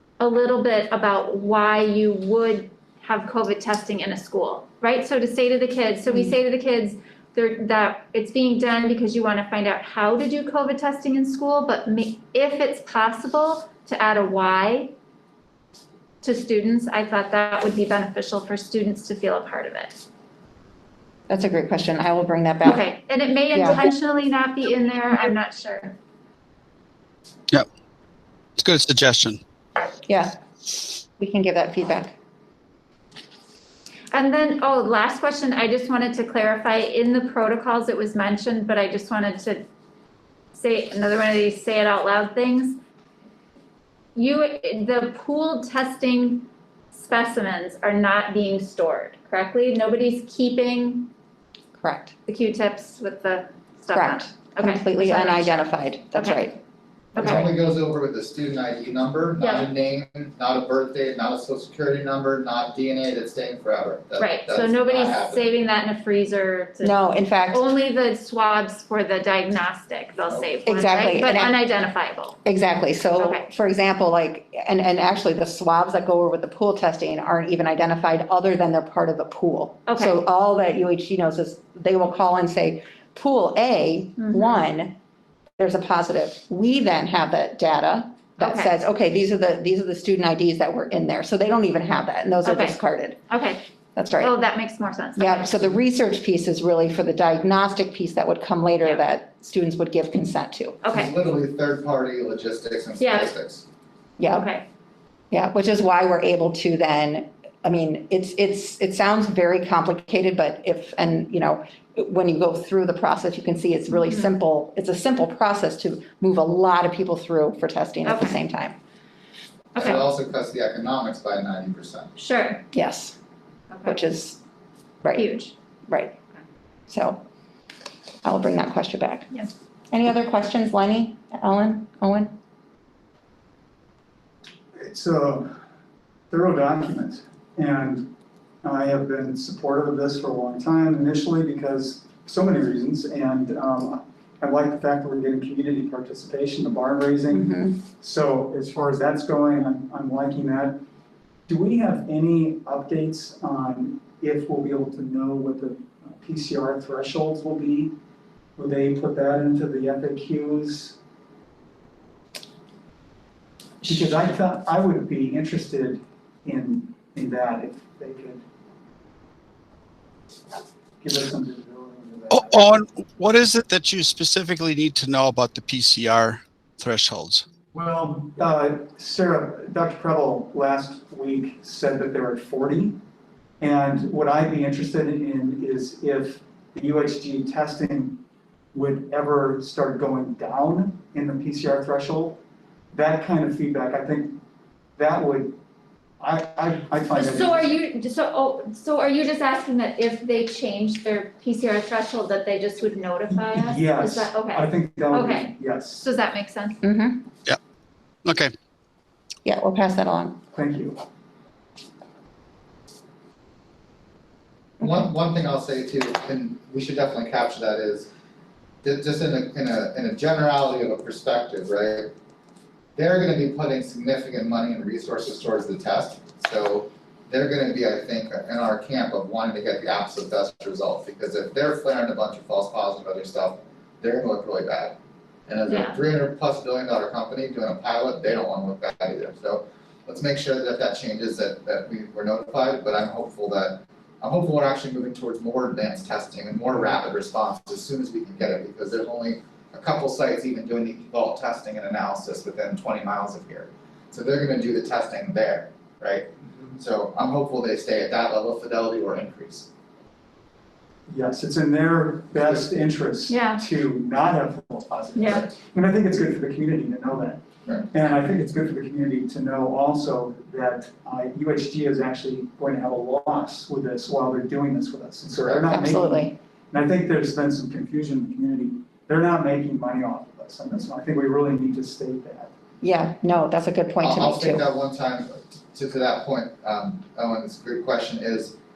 a little bit about why you would have COVID testing in a school, right? So to say to the kids, so we say to the kids, there, that it's being done because you wanna find out how to do COVID testing in school, but ma- if it's possible to add a why to students, I thought that would be beneficial for students to feel a part of it. That's a great question. I will bring that back. Okay, and it may Yeah. intentionally not be in there, I'm not sure. It's a good suggestion. Yeah. We can give that feedback. And then, oh, last question, I just wanted to clarify, in the protocols, it was mentioned, but I just wanted to say, another one of these say it out loud things. You, the pooled testing specimens are not being stored, correctly? Nobody's keeping Correct. the Q-tips with the stuff on it? Correct. Okay, Completely just wanted to make sure. unidentified. That's Okay. right. It Okay. only goes over with the student ID number, not a name, not a birthday, not a social security number, not DNA, that's staying forever. That- Right, so that's not nobody's happening. saving that in a freezer to No, in fact, Only the swabs for the diagnostic, they'll save one, right? Exactly, But and I- unidentifiable, exactly. So Okay. for example, like, and, and actually the swabs that go over with the pool testing aren't even identified other than they're part of a pool. Okay. So all that UHG knows is they will call and say, pool A, Mhm. one, there's a positive. We then have that data that Okay. says, okay, these are the, these are the student IDs that were in there. So they don't even have that and those are Okay. discarded. okay, That's right. oh, that makes more sense. Yeah, so the research piece is really for the diagnostic piece that would come later Yeah. that students would give consent to. Okay, It's literally third-party logistics and Yeah. statistics. Yeah, okay, yeah, which is why we're able to then, I mean, it's, it's, it sounds very complicated, but if, and, you know, when you go through the process, you can see it's really Mhm. simple. It's a simple process to move a lot of people through for testing at the Okay. same time. And Okay. it also cuts the economics by ninety percent. sure, Yes, okay, which is, right, huge. right. So I'll bring that question back. Yeah. Any other questions, Lenny, Ellen, Owen? It's a thorough document, and I have been supportive of this for a long time initially because so many reasons, and um, I like the fact that we're getting community participation, the barn raising. Mhm. So as far as that's going, I'm, I'm liking that. Do we have any updates on if we'll be able to know what the PCR thresholds will be? Will they put that into the FAQs? Because I thought, I would be interested in, in that if they could give us some visibility into that. O- Owen, what is it that you specifically need to know about the PCR thresholds? Well, uh, Sarah, Dr. Preble last week said that they were at 40. And what I'd be interested in is if the UHG testing would ever start going down in the PCR threshold. That kind of feedback, I think that would, I, I, I find that. So are you, so, oh, so are you just asking that if they change their PCR threshold, that they just would notify us? Is Yes. that, I okay, think that would, Okay. be- yes, so does that make sense? Mm-hmm, Okay, yeah, we'll pass that along. thank you. One, one thing I'll say too, and we should definitely capture that is, ju- just in a, in a, in a generality of a perspective, right? They're gonna be putting significant money and resources towards the test, so they're gonna be, I think, in our camp of wanting to get the absolute best result, because if they're flaring a bunch of false positives and other stuff, they're gonna look really bad. And as a Yeah. three hundred plus billion dollar company doing a pilot, they don't wanna look bad either, so let's make sure that if that changes, that, that we were notified, but I'm hopeful that I'm hopeful we're actually moving towards more advanced testing and more rapid response as soon as we can get it, because there's only a couple sites even doing the vault testing and analysis within twenty miles of here. So they're gonna do the testing there, right? So I'm hopeful they stay at that level of fidelity or increase. Yes, it's in their best interest Yeah. to not have false positives. Yeah. And I think it's good for the community to know that. Right. And I think it's good for the community to know also that uh, UHG is actually going to have a loss with this while they're doing this with us. And so they're not making. Absolutely. And I think there's been some confusion in the community. They're not making money off of us on this one. I think we really need to state that. Yeah, no, that's a good point to I'll- make I'll take too. that one time, to, to that point, um, Owen, it's a great question, is